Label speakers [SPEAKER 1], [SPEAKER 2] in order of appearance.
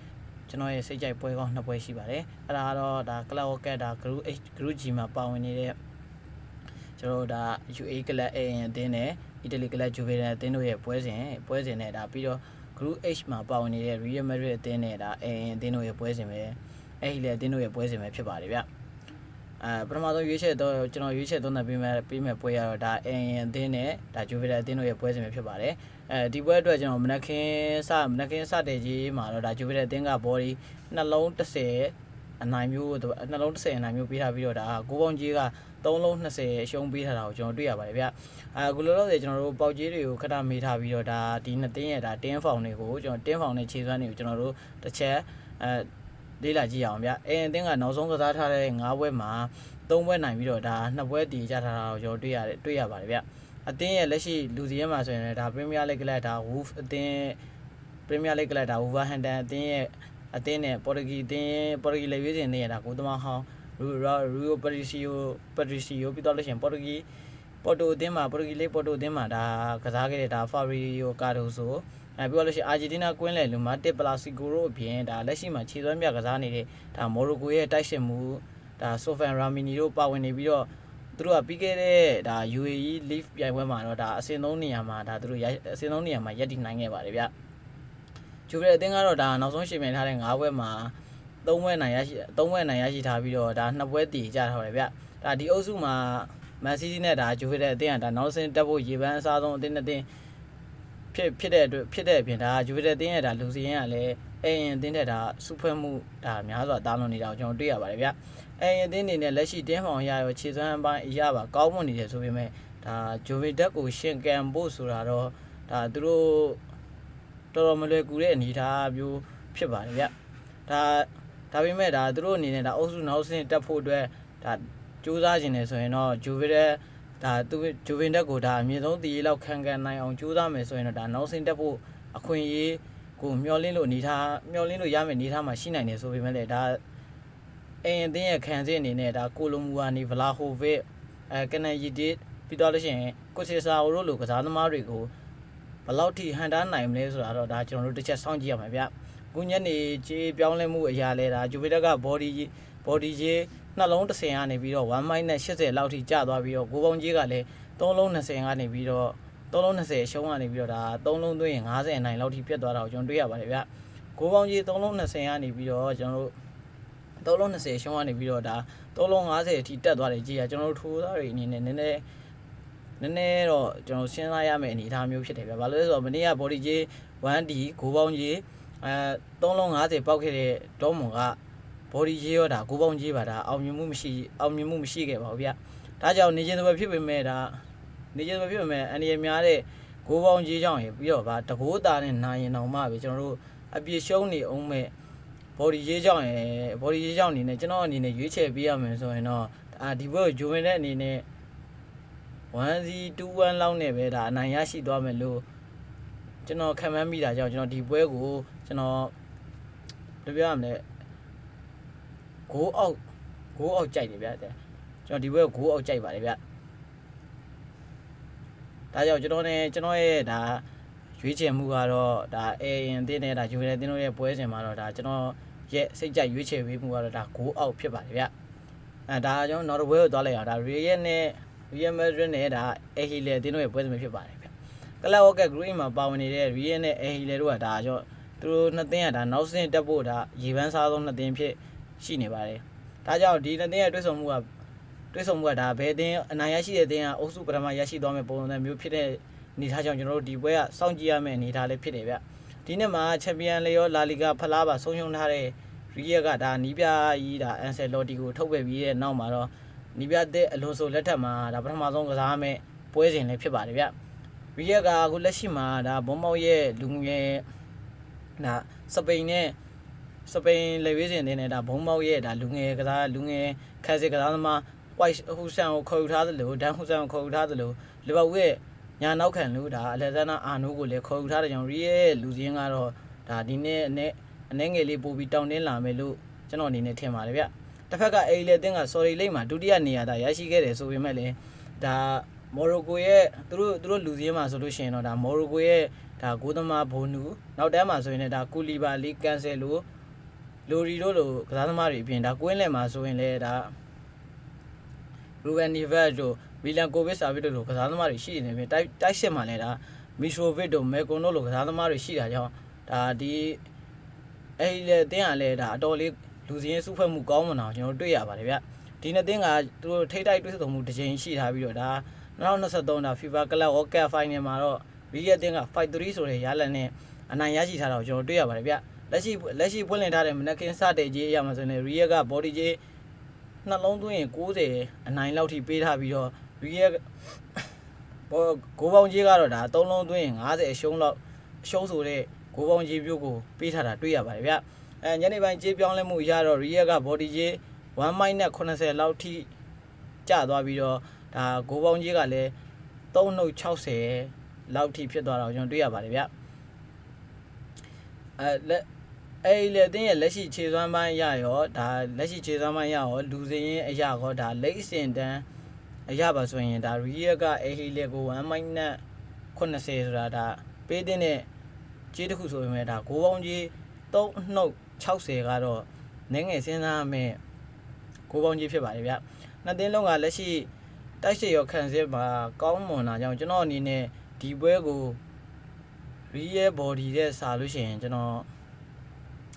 [SPEAKER 1] ကျွန်တော်ရဲ့စိတ်ကြိုက်ပွဲကောင်းနှစ်ပွဲရှိပါတယ်အဲ့ဒါကတော့ဒါ Cloud Rocket ဒါ Group H Group G မှာပါဝင်နေတဲ့ကျွန်တော်တို့ဒါ UA Club AN အသင်းနဲ့ Italy Club Juventus အသင်းတို့ရဲ့ပွဲစဉ်ပွဲစဉ်နဲ့ဒါပြီးတော့ Group H မှာပါဝင်နေတဲ့ Real Madrid အသင်းနဲ့ဒါ AN အသင်းတို့ရဲ့ပွဲစဉ်ပဲအဲ့ဒီလေအသင်းတို့ရဲ့ပွဲစဉ်ပဲဖြစ်ပါတယ်ဗျအဲပထမဆုံးရွေးချယ်တော့ကျွန်တော်ရွေးချယ်သုံးသပ်ပေးမယ်ပေးမယ်ပွဲရတော့ဒါ AN အသင်းနဲ့ဒါ Juventus အသင်းတို့ရဲ့ပွဲစဉ်ပဲဖြစ်ပါတယ် အဲဒီပွဲအတွက်ကျွန်တော်မနက်ခင်းစမနက်ခင်းစတဲ့ကြီးမှာတော့ဒါဂျူဗီတဲ့အတင်းကဘော်ဒီနှလုံး30အနိုင်မျိုးနှလုံး30အနိုင်မျိုးပေးထားပြီးတော့ဒါကိုပေါင်းကြီးက3လုံး20အရှုံးပေးထားတာကိုကျွန်တော်တွေ့ရပါတယ်ဗျအဲအခုလောလောဆယ်ကျွန်တော်တို့ပေါက်ကြီးတွေကိုခဏမေးထားပြီးတော့ဒါဒီနှစ်တင်းရဲ့ဒါတင်းဖောင်တွေကိုကျွန်တော်တင်းဖောင်နဲ့ခြေစွမ်းတွေကိုကျွန်တော်တို့တစ်ချက်အဲလေးလာကြည့်အောင်ဗျအဲအတင်းကနောက်ဆုံးကစားထားတဲ့9ပွဲမှာ3ပွဲနိုင်ပြီးတော့ဒါ2ပွဲတည်ကြထားတာကိုကျွန်တော်တွေ့ရတယ်တွေ့ရပါတယ်ဗျ အသင်းရဲ့လက်ရှိလူစီရဲမှာဆိုရင်လည်းဒါ Premier League ကလပ်ဒါ Wolf အသင်း Premier League ကလပ်ဒါ Wolverhampton အသင်းရဲ့အသင်းနဲ့ Portuguese အသင်း Portuguese လက်ရွေးစင်တွေရတာကိုသမားဟောင်း Rio Patricio Patricio ပြီးတော့လို့ရှိရင် Portuguese Porto အသင်းမှာ Portuguese League Porto အသင်းမှာဒါကစားခဲ့တဲ့ဒါ Fabio Cardoso အဲပြီးတော့လို့ရှိရင် Argentina ကွင်းလယ်လူမှာ Tip Plácido တို့အပြင်ဒါလက်ရှိမှာခြေစွမ်းပြကစားနေတဲ့ဒါ Morocco ရဲ့တိုက်စစ်မှုဒါ Sofan Ramini တို့ပါဝင်နေပြီးတော့ သူတို့ကပြီးခဲ့တဲ့ဒါ UAE Leaf ပြိုင်ပွဲမှာတော့ဒါအစင်သုံးနေရာမှာဒါသူတို့အစင်သုံးနေရာမှာရက်တည်နိုင်ခဲ့ပါတယ်ဗျဂျူဗီအသင်းကတော့ဒါနောက်ဆုံးရှင်မြန်ထားတဲ့၅ပွဲမှာ၃ပွဲနိုင်ရရှိ၃ပွဲနိုင်ရရှိထားပြီးတော့ဒါနှစ်ပွဲတည်ကြထားတယ်ဗျဒါဒီအုပ်စုမှာမန်စီးတီးနဲ့ဒါဂျူဗီတဲ့အသင်းကဒါနောက်ဆင်းတက်ဖို့ရေပန်းအစားဆုံးအသင်းနဲ့အသင်းဖြစ်ဖြစ်တဲ့အတွက်ဖြစ်တဲ့အပြင်ဒါဂျူဗီတဲ့အသင်းရဲ့ဒါလူစီရင်ကလည်း အရင်အသင်းတဲ့ဒါစုဖွဲ့မှုဒါများစွာတားလွန်နေတာကိုကျွန်တော်တွေ့ရပါတယ်ဗျအဲရင်အသင်းအနေနဲ့လက်ရှိတင်းဖောင်ရရောခြေစွမ်းအပိုင်းအရပါကောင်းမွန်နေတယ်ဆိုပေမဲ့ဒါဂျိုဗီတက်ကိုရှင်ကန်ဖို့ဆိုတာတော့ဒါသူတို့တော်တော်မလွယ်ကူတဲ့အနေအထားမျိုးဖြစ်ပါတယ်ဗျဒါဒါပေမဲ့ဒါသူတို့အနေနဲ့ဒါအုပ်စုနောက်ဆင်းတက်ဖို့အတွက်ဒါစူးစမ်းခြင်းနေဆိုရင်တော့ဂျိုဗီတက်ဒါသူဂျိုဗင်တက်ကိုဒါအမြင့်ဆုံးတည်ရလောက်ခံကန်နိုင်အောင်ကြိုးစားမယ်ဆိုရင်တော့ဒါနောက်ဆင်းတက်ဖို့အခွင့်အရေး ကိုမျှော်လင့်လို့အနေထားမျှော်လင့်လို့ရမယ်အနေထားမှာရှိနိုင်တယ်ဆိုပေမဲ့လည်းဒါအရင်အသင်းရဲ့ခံစစ်အနေနဲ့ဒါကိုလိုမူအာနီဗလာဟိုဗစ်အဲကနယီဒစ်ပြီးတော့လို့ရှိရင်ကိုစီဆာတို့လိုကစားသမားတွေကိုဘယ်လောက်ထိဟန်တားနိုင်မလဲဆိုတာတော့ဒါကျွန်တော်တို့တစ်ချက်စောင့်ကြည့်ရမှာဗျ။ခုညနေကြေးပြောင်းလဲမှုအရာလဲဒါဂျူဗီတက်က body body ကြေးနှလုံး30ကနေပြီးတော့1 minus 80လောက်ထိကျသွားပြီးတော့ကိုပေါင်းကြီးကလည်း3လုံး20ကနေပြီးတော့ 3လုံး20ရှုံးကနေပြီးတော့ဒါ3လုံးသွင်းရင်50အနိုင်လောက်ထိပြတ်သွားတာကိုကျွန်တော်တွေ့ရပါတယ်ဗျ။ကိုပေါင်းကြီး3လုံး20ကနေပြီးတော့ကျွန်တော်တို့3လုံး20ရှုံးကနေပြီးတော့ဒါ3လုံး50အထိတက်သွားတယ်ကြည်ရကျွန်တော်တို့ထိုးသားတွေအနေနဲ့နည်းနည်းနည်းနည်းတော့ကျွန်တော်စဉ်းစားရမယ့်အနေအထားမျိုးဖြစ်တယ်ဗျ။ဘာလို့လဲဆိုတော့မနေ့က body ကြီး 1D ဂိုးပေါင်းကြီးအဲ3လုံး50ပောက်ခဲ့တဲ့ဒေါမွန်က body ကြီးရောဒါဂိုးပေါင်းကြီးပါဒါအောင်မြင်မှုမရှိအောင်မြင်မှုမရှိခဲ့ပါဘူးဗျ။ဒါကြောင့်နေချင်းသဘောဖြစ်ပေမဲ့ဒါ နေချင်းသဘောဖြစ်ပေမဲ့အန်ဒီရများတဲ့ဂိုးပေါင်းကြီးကြောင့်ရပြီးတော့ဗာတကိုးသားနဲ့နိုင်ရင်တော့မှပဲကျွန်တော်တို့အပြည့်ရှုံးနေအောင်မဲ့ body ရေးကြောင်းရယ် body ရေးကြောင်းအနေနဲ့ကျွန်တော်အနေနဲ့ရွေးချယ်ပေးရမယ်ဆိုရင်တော့အာဒီဘက်ကိုဂျိုဝင်တဲ့အနေနဲ့1-2-1လောက်နဲ့ပဲဒါအနိုင်ရရှိသွားမယ်လို့ကျွန်တော်ခံမှန်းမိတာကြောင့်ကျွန်တော်ဒီပွဲကိုကျွန်တော်ဘယ်လိုပြောရမလဲဂိုးအောက်ဂိုးအောက်ကြိုက်တယ်ဗျတဲ့ကျွန်တော်ဒီပွဲကိုဂိုးအောက်ကြိုက်ပါတယ်ဗျ ဒါကြောင့်ကျွန်တော်ねကျွန်တော်ရဲ့ဒါရွေးချယ်မှုကတော့ဒါအေရင်အတင်းနဲ့ဒါဂျိုဝင်တဲ့တင်းတို့ရဲ့ပွဲစဉ်မှာတော့ဒါကျွန်တော်ရဲ့စိတ်ကြိုက်ရွေးချယ်ပေးမှုကတော့ဒါဂိုးအောက်ဖြစ်ပါတယ်ဗျအဲဒါကျွန်တော်နော်ဝဲကိုသွားလိုက်အောင်ဒါရီယယ်နဲ့ Real Madrid နဲ့ဒါ El Hilal တင်းတို့ရဲ့ပွဲစဉ်ဖြစ်ပါတယ်ဗျကလပ်ဝက်က Green မှာပါဝင်နေတဲ့ Real နဲ့ El Hilal တို့ကဒါကျွန်တော်သူတို့နှစ်သင်းကဒါနောက်ဆင့်တက်ဖို့ဒါရေပန်းစားဆုံးနှစ်သင်းဖြစ်ရှိနေပါတယ်ဒါကြောင့်ဒီနှစ်သင်းရဲ့တွဲဆုံမှုက တွဲဆုံမှုကဒါဘယ်သင်းအနိုင်ရရှိတဲ့သင်းကအုပ်စုပထမရရှိသွားမယ့်ပုံစံမျိုးဖြစ်တဲ့အနေထားကြောင့်ကျွန်တော်တို့ဒီပွဲကစောင့်ကြည့်ရမယ့်အနေထားလေးဖြစ်တယ်ဗျဒီနှစ်မှာချန်ပီယံလေရောလာလီဂါဖလားပါဆုံးရှုံးထားတဲ့ရီယက်ကဒါနီးပြကြီးဒါအန်ဆယ်လော်တီကိုထုတ်ပယ်ပြီးတဲ့နောက်မှာတော့နီးပြတဲ့အလွန်ဆိုလက်ထက်မှာဒါပထမဆုံးကစားမဲ့ပွဲစဉ်လေးဖြစ်ပါတယ်ဗျရီယက်ကအခုလက်ရှိမှာဒါဘုံမောက်ရဲ့လူငယ်ဒါစပိန်နဲ့စပိန်လေဝေးစင်နေတဲ့ဒါဘုံမောက်ရဲ့ဒါလူငယ်ကစားလူငယ်ခက်စစ်ကစားသမား white ဟူဆန်ကိုခေါ်ယူထားသလိုဒန်ဟူဆန်ကိုခေါ်ယူထားသလိုလီဗာပူးရဲ့ညာနောက်ခံလူဒါအလက်ဇန်နာအာနိုကိုလည်းခေါ်ယူထားတဲ့ကြောင့်ရီရဲ့လူစင်းကတော့ဒါဒီနေ့အနေအနေငယ်လေးပို့ပြီးတောင်းတင်းလာမယ်လို့ကျွန်တော်အနေနဲ့ထင်ပါတယ်ဗျတစ်ဖက်ကအေးလေတင်းက sorry လိမ့်မှာဒုတိယနေရာဒါရရှိခဲ့တယ်ဆိုပေမဲ့လည်းဒါမော်ရိုကိုရဲ့သူတို့သူတို့လူစင်းမှာဆိုလို့ရှိရင်တော့ဒါမော်ရိုကိုရဲ့ဒါဂိုးသမားဘိုနူနောက်တန်းမှာဆိုရင်လည်းဒါကူလီဘာလီကန်ဆယ်လိုလိုရီတို့လိုကစားသမားတွေအပြင်ဒါကွင်းလယ်မှာဆိုရင်လည်းဒါ ရူဘန်နီဗက်တို့မီလန်ကိုဗစ်ဆာဗစ်တို့လိုကစားသမားတွေရှိနေပြီတိုက်တိုက်ရှစ်မှာလည်းဒါမီရှရိုဗစ်တို့မဲကွန်တို့လိုကစားသမားတွေရှိတာကြောင့်ဒါဒီအဲ့ဒီလေတင်းကလည်းဒါအတော်လေးလူစင်းစုဖွဲ့မှုကောင်းမွန်အောင်ကျွန်တော်တွေ့ရပါတယ်ဗျဒီနှစ်တင်းကသူတို့ထိတိုက်တွေ့ဆုံမှုတစ်ချိန်ရှိထားပြီးတော့ဒါ2023ဒါ FIFA Club World Cup Final မှာတော့ဘီရဲ့တင်းက5-3ဆိုတဲ့ရလဒ်နဲ့အနိုင်ရရှိထားတာကိုကျွန်တော်တွေ့ရပါတယ်ဗျလက်ရှိလက်ရှိဖွင့်လင်ထားတဲ့မနက်ခင်းစတဲ့ကြီးအရာမှာဆိုရင်ရီယက်က body ကြီး နှလုံးသွင်းရင်90အနိုင်လောက်ထိပေးထားပြီးတော့ရီယက်ဘောဂိုးပေါင်းကြီးကတော့ဒါ3လုံးသွင်းရင်90အရှုံးလောက်အရှုံးဆိုတဲ့ဂိုးပေါင်းကြီးမျိုးကိုပေးထားတာတွေ့ရပါတယ်ဗျအဲညနေပိုင်းကြေးပြောင်းလဲမှုရတော့ရီယက်က body ကြီး1 minus 80လောက်ထိကျသွားပြီးတော့ဒါဂိုးပေါင်းကြီးကလည်း3နှုတ်60လောက်ထိဖြစ်သွားတာကိုကျွန်တော်တွေ့ရပါတယ်ဗျအဲ လက်အဲ့လေတင်းရဲ့လက်ရှိခြေစွမ်းပိုင်းရရောဒါလက်ရှိခြေစွမ်းပိုင်းရရောလူစင်းရင်အရာရောဒါလက်အစင်တန်းအရာပါဆိုရင်ဒါရီယက်ကအေဟီလေကို1မိုင်နက်80ဆိုတာဒါပေးတဲ့နဲ့ကြေးတစ်ခုဆိုပေမဲ့ဒါဂိုးပေါင်းကြီး3နှုတ်60ကတော့နည်းငယ်စဉ်းစားရမယ်ဂိုးပေါင်းကြီးဖြစ်ပါတယ်ဗျနှစ်တင်းလုံးကလက်ရှိတိုက်စစ်ရောခံစစ်မှာကောင်းမွန်တာကြောင့်ကျွန်တော်အနေနဲ့ဒီပွဲကိုရီရဲ့ body တဲ့စာလို့ရှိရင်ကျွန်တော်